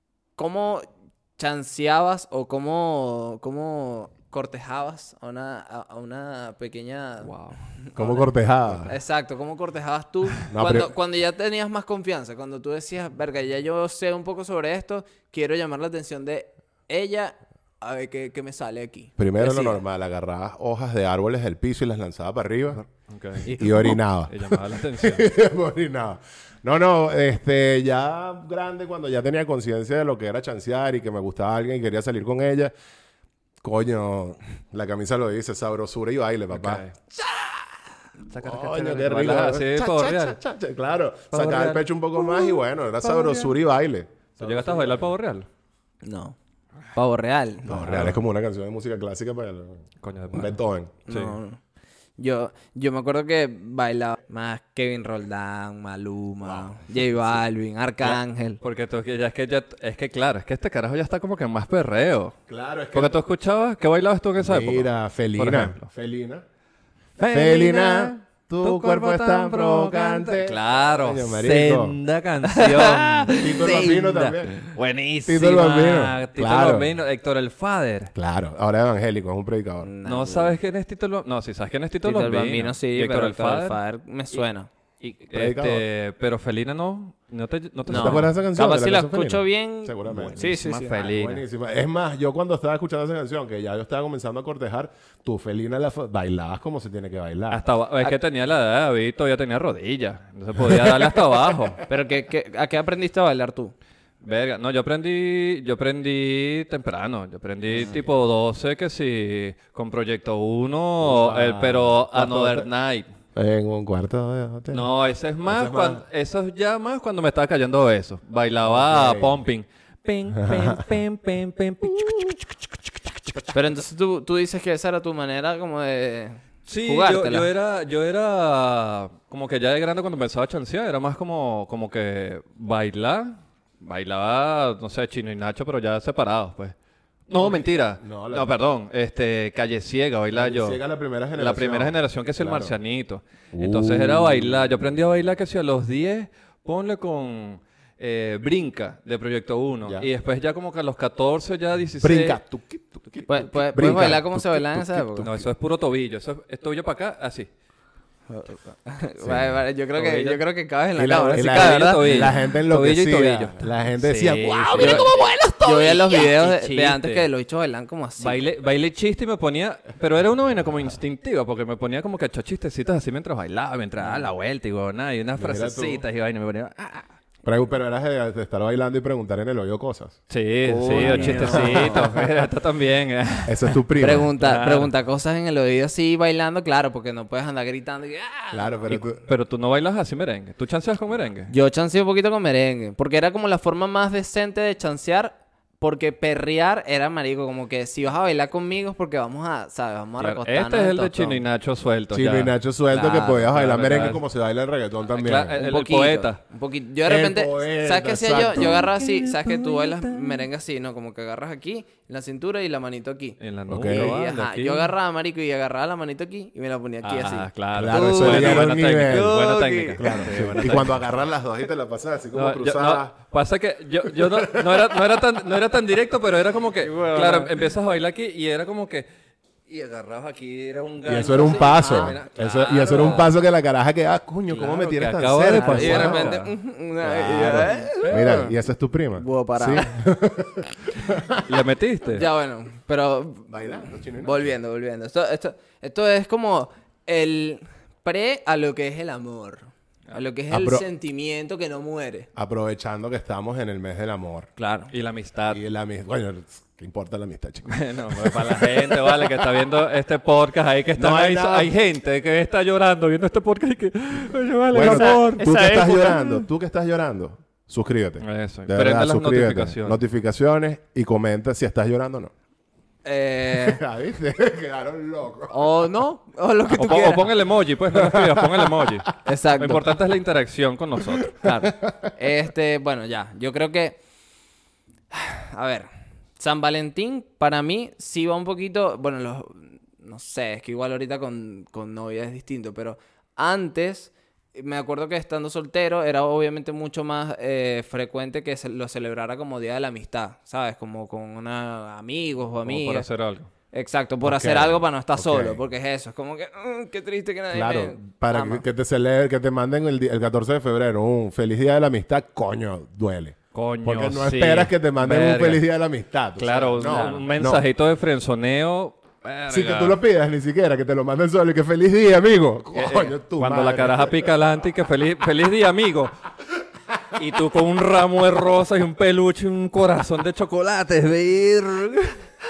cómo chanceabas o cómo, cómo cortejabas a una, a a una pequeña... ¡Wow! Como cortejada. Exacto, ¿cómo cortejabas tú No, cuando, pero- cuando ya tenías más confianza? Cuando tú decías, verga, ya yo sé un poco sobre esto, quiero llamar la atención de ella, a ver qué, qué me sale aquí. Primero Que lo siga. normal, agarrabas hojas de árboles del piso y las lanzabas para arriba Ok. y orinabas. Y llamaba la atención. Orinabas. No, no, este, ya grande, cuando ya tenía conciencia de lo que era chancear y que me gustaba alguien y quería salir con ella, coño, la camisa lo dice, sabrosura y baile, papá. Ok. Coño, qué rico. ¿eh? Bailas así, Cha, todo cha, real. cha, cha, cha. Claro, Pavo sacaba el real. pecho un poco más y bueno, era sabrosura y baile. ¿Tú llegaste a bailar pavo real? No. Pavo real. No, real es como una canción de música clásica para el- Coño de un pana. Beethoven. Sí. No, no. Yo, yo me acuerdo que bailaba más Kevin Roldán, Maluma, J Balvin, Arcángel. Porque tú, que ya es que ya, es que claro, es que este carajo ya está como que más perreo. Claro, es Porque tú escuchabas, ¿qué bailabas tú en esa época? Mira, Por felina. ejemplo. Felina. Felina, Felina, tu cuerpo es tan provocante. Claro, Coño, marico. senda canción. Tito el Bambino Senda. también. Buenísima. Tito el Bambino. Tito el Claro. Bambino, Héctor el Fader. Claro, ahora es evangélico, es un predicador. No, sabes quién es Tito el Bambino. No, sí sabes quién es Tito, Tito el el Bambino. Bambino, sí, Y Héctor pero el Fader. me suena. Y, Predicador. este, pero Felina no. No te, no te No. ¿Te acuerdas de esa canción? Capaz de si la canción escucho Felina? bien, Seguramente. Sí, sí, Más sí. Felina. Buenísima. Es más, yo cuando estaba escuchando esa canción, que ya yo estaba comenzando a cortejar, tu felina la fa- bailabas como se tiene que bailar. Hasta aba- Ah. es que tenía la edad de David, todavía tenía rodillas. No se podía darle hasta abajo. Pero ¿qué, qué- ¿a qué aprendiste a bailar tú? Verga, no, yo aprendí, yo aprendí temprano, yo aprendí tipo 12 que sí, con Proyecto 1, Ah, el, pero ¿cuánto Another te- Night. En un cuarto de hotel. No, ese es más, Ese es cuan- más. eso es ya más cuando me estaba cayendo eso. Bailaba Ok. pumping. Ping, ping, ping, ping, ping, ping. Pero entonces tú, tú dices que esa era tu manera como de Sí, yo, jugártela. yo era, yo era como que ya de grande cuando empezaba a chancear, era más como, como que bailar, bailaba, no sé, Chino y Nacho, pero ya separados, pues. No, mentira. no, No, la- perdón. Este, Calle Ciega, bailaba yo. Llega la primera generación. La primera generación que es el Claro. marcianito. Entonces era Uh. bailar. Yo aprendí a bailar que si a los 10, ponle con eh, Brinca de Proyecto 1. Ya. Y después ya como que a los 14, ya 16. Brinca. tuqui, tuqui, Pu- pu- tuqui, Pues, ¿Puedes brinca, bailar como se tuqui, bailaba en esa tuqui, época? No, eso es puro tobillo. Eso es, es tobillo para acá, así. Vale, vale, yo, creo que, yo creo que cabes en la Y la, cámara. y sí la- cabe, cabello, ¿verdad? tobillo. la gente Tobillo y enloquecía. tobillo. La gente decía, Sí, wow, sí. mira cómo mueven los tobillos! Yo veía los videos de- de, chiste. antes que los bichos bailan como así. Baile, baile chiste y me ponía, pero era una vaina como instintiva, porque me ponía como que a echar chistecitos así mientras bailaba, mientras daba la vuelta y nada, y unas Mira tú. frasecitas y vaina, me ponía, ah, ah. Pero, pero eras de, de estar bailando y preguntar en el oído cosas. Sí, sí, Coño. los chistecitos, mira, esto también. eh. Eso es tu primo. Pregunta, Claro. pregunta cosas en el oído así bailando, claro, porque no puedes andar gritando y ¡ah! Claro, pero tú... Pero tú no bailas así merengue, tú chanceas con merengue. Yo chanceé un poquito con merengue, porque era como la forma más decente de chancear, porque perrear era marico, como que si vas a bailar conmigo es porque vamos a, ¿sabes? Vamos a Claro, recostarnos. Este es el de tostón. Chino y Nacho suelto. Chino ya. y Nacho suelto que Claro, eh, podías bailar claro, merengue claro. como se baila el reggaetón también. claro, Un El- el poquito, poeta. Un poquito. Yo de El repente, poeta, ¿sabes qué hacía yo? exacto. Yo agarraba así, ¿sabes que tú bailas merengue así, no? Como que agarras aquí, la cintura y la manito aquí. En la Ok. nuca, Y, vale, ajá, aquí. yo agarraba, marico, y agarraba la manito aquí y me la ponía aquí Ah, así. claro. Claro, eso buena, ya era buena un técnica, nivel. buena Ok. técnica. Claro, Sí, sí. buena Y cuando agarras las dos y te la pasas así como No, yo- cruzada. no, pasa que yo, yo no, no era, no, era tan, no era tan directo, pero era como que, claro, empiezas a bailar aquí y era como que, y agarrabas aquí, era un Y gancho eso era un así. paso. Ah, mira, Eso- y eso era un claro. paso que la caraja que, ah, coño, ¿cómo Claro, me tienes que tan acaba de cerca? Y de pasar. Wow. repente, una- y Claro. ya, ¿eh? Mira, y esa es tu prima. Huevo parado. ¿Le metiste? Ya bueno, pero Bailando, chino. y no. Volviendo, volviendo. Esto, esto, esto es como el pre a lo que es el amor. A lo que es Ah, el pero- sentimiento que no muere. Aprovechando que estamos en el mes del amor. Claro. Y la amistad. Y la misma. Bueno, ¿Qué importa la amistad, chicos? Bueno, pues, para la gente, vale, que está viendo este podcast ahí, que está No hay ahí, nada. hay gente que está llorando viendo este podcast y que, oye, vale, Bueno, mi amor. tú esa que estás época. llorando, tú que estás llorando, suscríbete. Eso, De prende las notificaciones. Notificaciones y comenta si estás llorando o no. Eh, Ah, ¿Viste? Quedaron locos. o no, o lo que tú O, pon- o quieras. pon el emoji, pues, no lo escribas, pon el emoji. Lo Exacto. importante es la interacción con nosotros. Claro. Este, bueno, ya. Yo creo que. A ver. San Valentín, para mí, sí va un poquito. Bueno, los. No sé, es que igual ahorita con, con novia es distinto, pero antes. Me acuerdo que estando soltero era obviamente mucho más eh, frecuente que se lo celebrara como Día de la Amistad, ¿sabes? Como con una, amigos o Como amigas. por hacer algo. Exacto, por Ok, hacer algo para no estar ok. solo, porque es eso, es como que, "Mm, qué triste que nadie Claro, me para ama". que, que te celebre, que te manden el, di- el 14 de febrero un feliz día de la amistad, coño, duele. Coño, Porque no sí. esperas que te manden un Verga. feliz día de la amistad. o sea, Claro, un- no, un no. mensajito de frenzoneo. Sin que verga. tú lo pidas ni siquiera, que te lo manden solo y que feliz día, amigo. Eh, eh, Coño, tú. cuando la caraja pica adelante y que feliz, feliz día, amigo. Y tú con un ramo de rosas y un peluche y un corazón de chocolates, verga.